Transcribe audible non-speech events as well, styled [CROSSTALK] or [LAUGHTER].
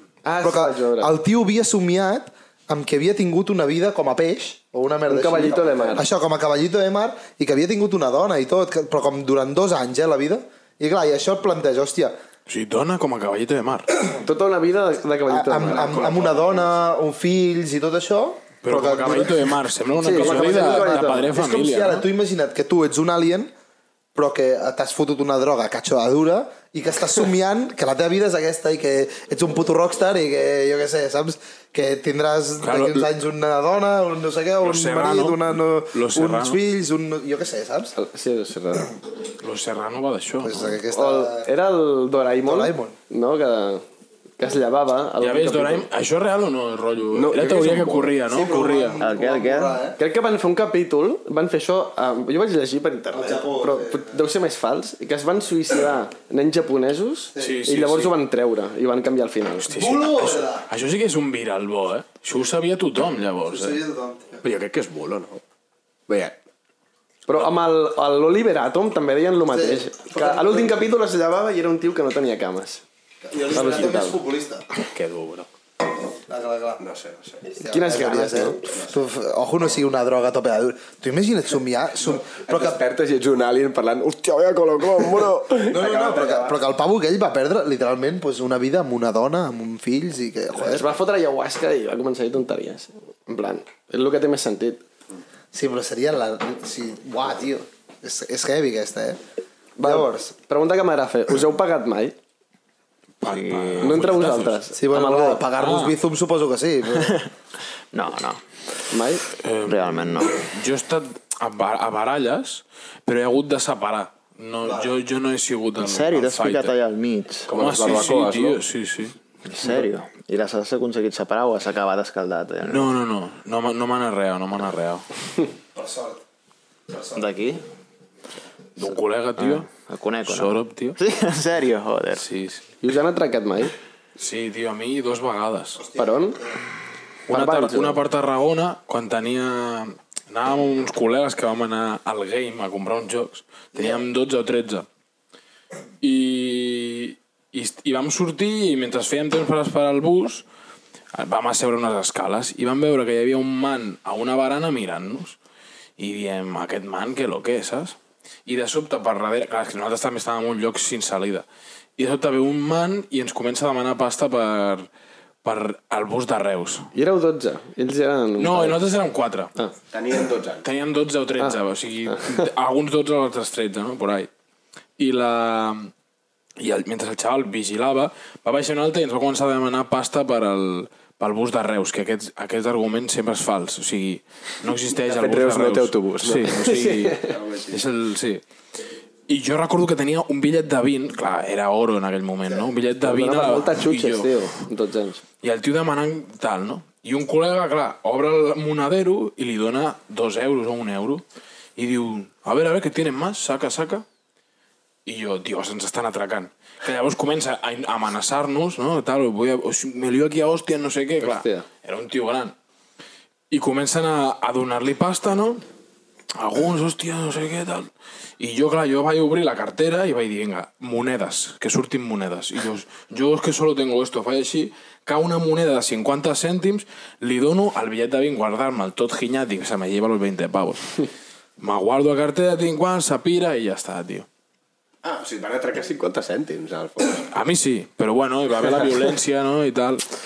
Ah, però sí, vaig que veure. el tio havia somiat amb que havia tingut una vida com a peix o una merda Un així. caballito de mar. Això, com a caballito de mar, i que havia tingut una dona i tot, que, però com durant dos anys, eh, la vida. I clar, i això et planteja, hòstia, O sigui, dona com a cavallito de mar. Tota una vida de, de a- cavallito de amb, mar. amb, amb una dona, un fills i tot això... Però com a cavallito de mar. Sembla una Sí, sí, com a cançó de, caballito de de mar. padre És com si família. ara no? tu imagina't que tu ets un alien però que t'has fotut una droga catxoadura i que estàs somiant que la teva vida és aquesta i que ets un puto rockstar i que, jo què sé, saps? Que tindràs Claro, d'aquí uns lo- anys una dona, un no sé què, un Serrano. marit, una, no, Lo Serrano. uns fills, un, no- jo què sé, saps? Sí, és raro. Lo Serrano va d'això. Pues no? aquesta... O el, era el Doraemon, Doraemon. no? Que, que es llevava... a Ja l'últim veus, capítol. Doraemon, això és real o no, el rotllo? No, No, Era jo crec que teoria és un que bo. corria, no? Sí, corria. El què, el què? Ah, eh? Crec que van fer un capítol, van fer això, um, jo vaig llegir per internet, Al Japó, però sí. pot- deu ser més fals, que es van suïcidar nens japonesos Sí, i sí, llavors sí. ho van treure i van canviar el final. Hosti. Bulo! Això sí que és un viral bo, eh? Això ho sabia tothom, llavors, eh? Però jo crec que és bulo, no? Bé, Però amb el- el- l'Oliver Atom també deien el mateix, Sí. que a l'últim capítol es llevava i era un tio que no tenia cames. I el Saps què Serrano tal? és futbolista. que dur, bro. Clar, clar, clar. No sé, no sé. Hòstia, Quines hauries ganes, de- eh? Tu, ojo, no sigui una droga a tope de dur. Tu imagina't somiar... Som... Però que despertes i ets un alien parlant Hòstia, veia Colo Colo, bro! No, no, no, però que, però que el pavo aquell va perdre literalment pues, una vida amb una dona, amb un fills i que, Es joder, va fotre ayahuasca i va començar a dir tonteries. En plan, és el que té més sentit. sí, però seria la... Sí, uah, tio, és, és heavy aquesta, eh? Va, Llavors, Pregunta que m'agrada fer, us heu pagat mai? No entre vosaltres. sí, bueno, Amb algú? no, pagar-vos ah. bizum suposo que sí, [LAUGHS] però... No, no. Mai? Eh, Realment no. Jo he estat a, ba a baralles, però he hagut de separar. No, jo, jo no he sigut el, En sèrio, el t'has ficat allà al mig. Com a les sí, sí, barbacoes, tio, no? sí, sí. En sèrio. I les has aconseguit separar o has acabat escaldat? Eh? No, no, no, no, m'ha- no m'han arreat, no m'han arreat. D'aquí? D'un col·lega, tio. El Ah. conec, o no? Sorop, tio. Sí, en sèrio, joder. Sí, sí. I us han atracat mai? Sí, tio, a mi dos vegades. Per on? Una, Per tar Valls, una o? per Tarragona, quan tenia... Anàvem amb uns col·legues que vam anar al game a comprar uns jocs. Teníem 12 o 13. I, i, i vam sortir i mentre fèiem temps per esperar el bus vam asseure unes escales i vam veure que hi havia un man a una barana mirant-nos i diem, aquest man, que lo que, saps? I de sobte, per darrere... Clar, és que nosaltres també estàvem en un lloc sense salida. I de sobte ve un man i ens comença a demanar pasta per, per el bus de Reus. I éreu 12. Ells eren... un No, parell. i nosaltres érem 4. Ah. Tenien 12 anys. Teníem 12 o 13, ah. o sigui, alguns 12 o altres 13, no? Por ahí. I la... I el, mentre el xaval vigilava, va baixar un altre i ens va començar a demanar pasta per al, pel bus de Reus, que aquest, aquest argument sempre és fals, o sigui, no existeix De el fet, bus Reus de Reus. no té autobús, no? Sí, o sigui, és el... Sí. I jo recordo que tenia un bitllet de 20, clar, era oro en aquell moment, no? Un bitllet de 20 a Donava la- molta i xutxes, jo, tio, amb 12 anys. i el tio demanant tal, no? I un col·lega, clar, obre el monedero i li dona dos euros o un euro i diu, a veure, a veure, que tienen más, saca, saca. I jo, dios, ens estan atracant. Que llavors comença a in- a amenaçar-nos, no? Tal, voy a, o si- me lío aquí a hòstia, no sé què, clar. Hòstia. Era un tio gran. I comencen a, a donar-li pasta, no? Alguns, hòstia, no sé què, tal. I jo, clar, jo vaig obrir la cartera i vaig dir, vinga, monedes, que surtin monedes. I jo, jo és que solo tengo esto, faig així, cau una moneda de 50 cèntims, li dono el bitllet de 20, guardar-me'l tot ginyat, dic, se me lleva los 20 pavos. Me guardo la cartera, tinc quan, se pira i ja està, tio. Ah, o sigui, van atracar 50 cèntims, al fons. A mi sí, però bueno, hi va haver la violència, no?, i tal.